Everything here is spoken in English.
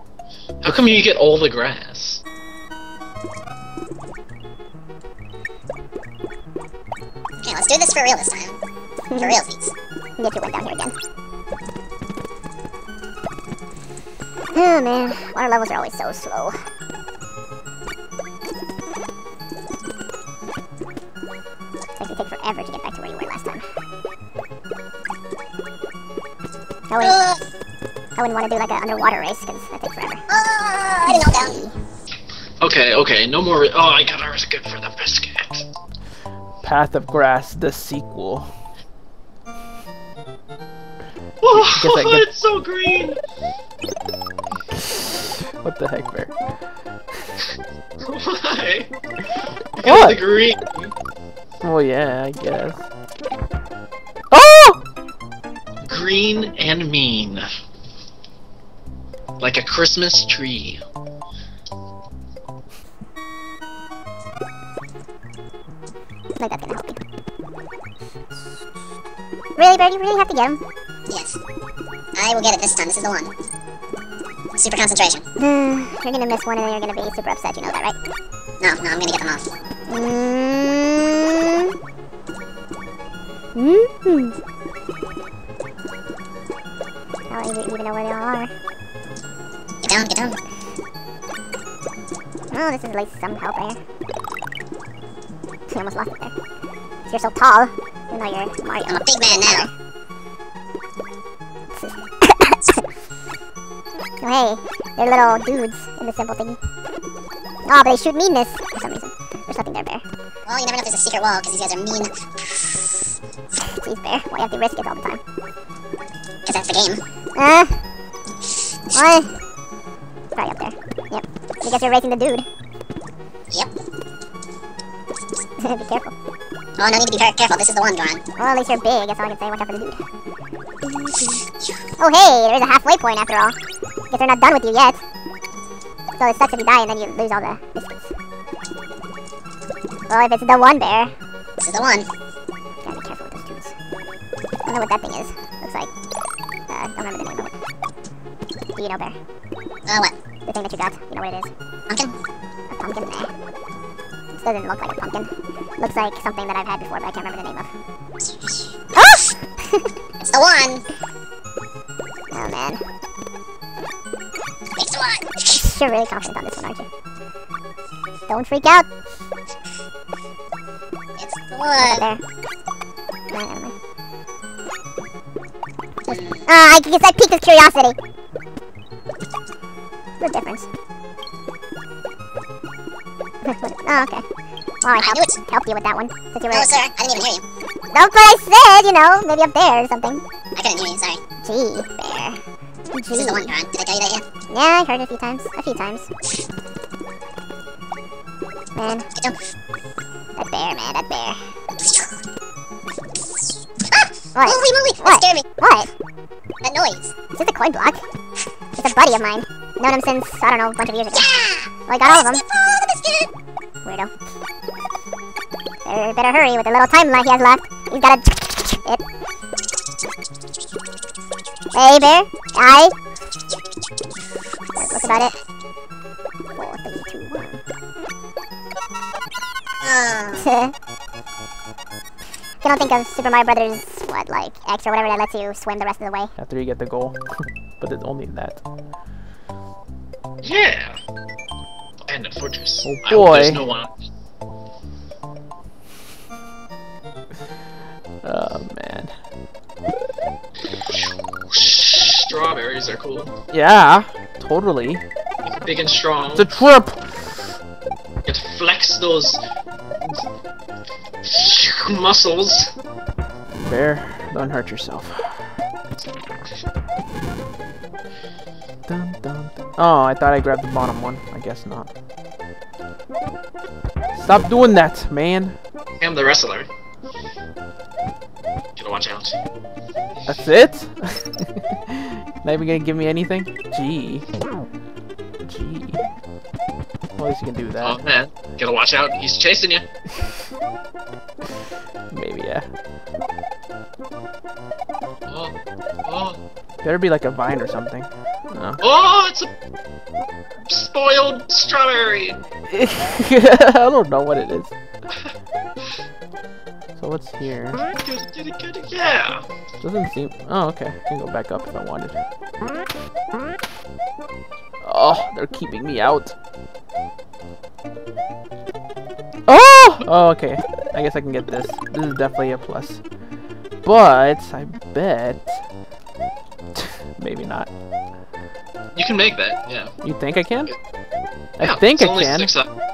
How come you get all the grass? Okay, let's do this for real this time. For real, please. Get your went down here again. Oh man, water levels are always so slow. It's like they take forever to get back to where you were last time. I wouldn't, Uh, I wouldn't want to do like an underwater race because that takes forever. uh, I didn't know down. Okay, okay, no more. Oh, I got a good for the biscuit. Path of Grass, the sequel. Oh, Guess I get- it's so green. What the heck, Bear? Why? What? The green. Oh yeah, I guess. Oh! Green and mean. Like a Christmas tree. Like that's gonna help you. Really, Bird? You really have to get him? Yes. I will get it this time. This is the one. Super concentration. you're gonna miss one and then you're gonna be super upset. You know that, right? No, no, I'm gonna get them off. Mm. Mm. I don't even know where they all are. This is least some help right here. You almost lost it there. 'Cause You're so tall. Even though you're Mario. I'm a big man now. Oh, hey, they're little dudes in the simple thingy. Oh, but they shoot meanness for some reason. There's nothing there, Bear. Well, you never know if there's a secret wall because these guys are mean. Jeez, Bear. Why you have to risk it all the time? Because that's the game. Uh, what? Probably up there. Yep. Because you're racing the dude. Be careful. Oh, no need to be care- careful. This is the one, Goron. Well, at least you're big. That's all I can say. Watch out for the dude. Oh, hey, there is a halfway point after all. Guess they're not done with you yet. So it sucks if you die and then you lose all the biscuits. Well, if it's the one bear, This is the one. gotta be careful with those dudes. I don't know what that thing is. Looks like. Uh, I don't remember the name of it. Do you know, bear? Uh, what? The thing that you got. You know what it is? Pumpkin? A pumpkin? Nah. This doesn't look like a pumpkin. Looks like something that I've had before, but I can't remember the name of. Oh! It's the one! oh man. It's the one! You're really confident on this one, aren't you? Don't freak out. It's the one! there. No, never mind. Ah, I guess I piqued his curiosity. What's the difference? oh, okay. Well, I I helped, knew it. helped you with that one. Since you were... Oh, sir, I didn't even hear you. That's what I said, you know. Maybe up there or something. I couldn't hear you, sorry. Gee, bear. This is the one, Goron. Did I tell you that yet? Yeah, I heard it a few times. A few times. Man, that bear, man, that bear. Ah! What? Holy moly! That scared me. What? That noise. Is this a coin block? It's a buddy of mine. Known him since, I don't know, a bunch of years ago. Yeah! Well, I got all of them. Weirdo. Better, better hurry with the little time left he has left. He's gotta it. Hey, bear. Aye. That's about it. Four, three, two, one. I don't think of Super Mario Brothers, what, like X or whatever that lets you swim the rest of the way. After you get the goal. but it's only that. Yeah. And the fortress. Oh, I hope boy. there's no one. Strawberries are cool. Yeah, totally. Big and strong. It's a trip! It flex those muscles. Bear, don't hurt yourself. Dun, dun, dun. Oh, I thought I grabbed the bottom one. I guess not. Stop doing that, man. I'm the wrestler. Gotta watch out. That's it? Not even gonna give me anything? Gee. Gee. Well, at least you can do that. Oh man, gotta watch out. He's chasing you. Maybe, yeah. Oh, oh. Better be like a vine or something. No. Oh, it's a spoiled strawberry. I don't know what it is. What's here? Yeah. Doesn't seem. Oh, okay. I can go back up if I wanted. Oh, they're keeping me out. Oh! Oh, okay. I guess I can get this. This is definitely a plus. But I bet maybe not. You can make that. Yeah. You think I can? I think it's I only can. Six up.